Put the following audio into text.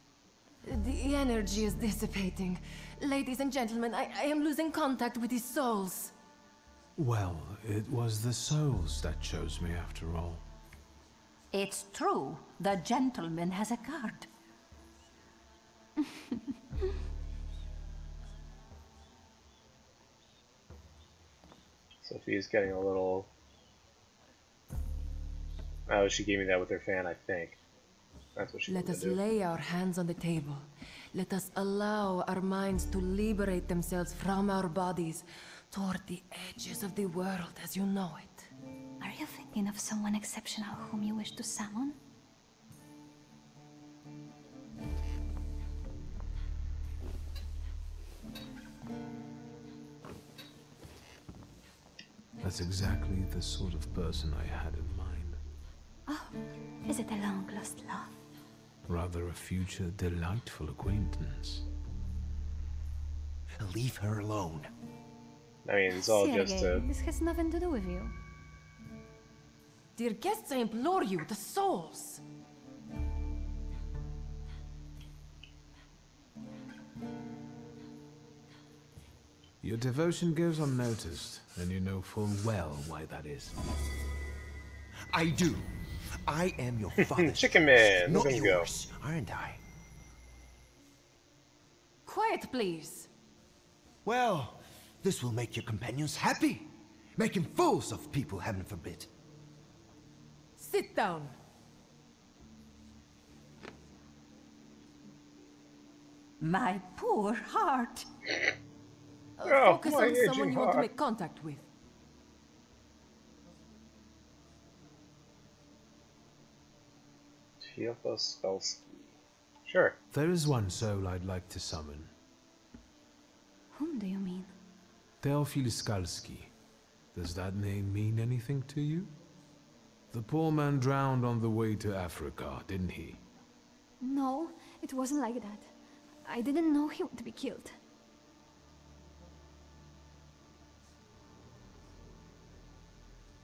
The energy is dissipating. Ladies and gentlemen, I, I am losing contact with his souls. Well, it was the souls that chose me after all. It's true. The gentleman has a card. Sophia's getting a little... Oh, she gave me that with her fan, I think. That's what she Let us do. lay our hands on the table. Let us allow our minds to liberate themselves from our bodies toward the edges of the world as you know it. Are you thinking of someone exceptional whom you wish to summon? That's exactly the sort of person I had in mind. Oh, is it a long lost love? Rather a future delightful acquaintance. Leave her alone. I mean, it's all just a... this has nothing to do with you. Dear guests, I implore you, the souls! Your devotion goes unnoticed, and you know full well why that is. I do. I am your father's Chicken choice, Man, not look at him go. aren't I? Quiet, please. Well, this will make your companions happy. Making fools of people, heaven forbid. Sit down. My poor heart. Oh, Focus on someone aging you want to make contact with. Teofos Sure. There is one soul I'd like to summon. Whom do you mean? Teofil Skalski. Does that name mean anything to you? The poor man drowned on the way to Africa, didn't he? No, it wasn't like that. I didn't know he would be killed.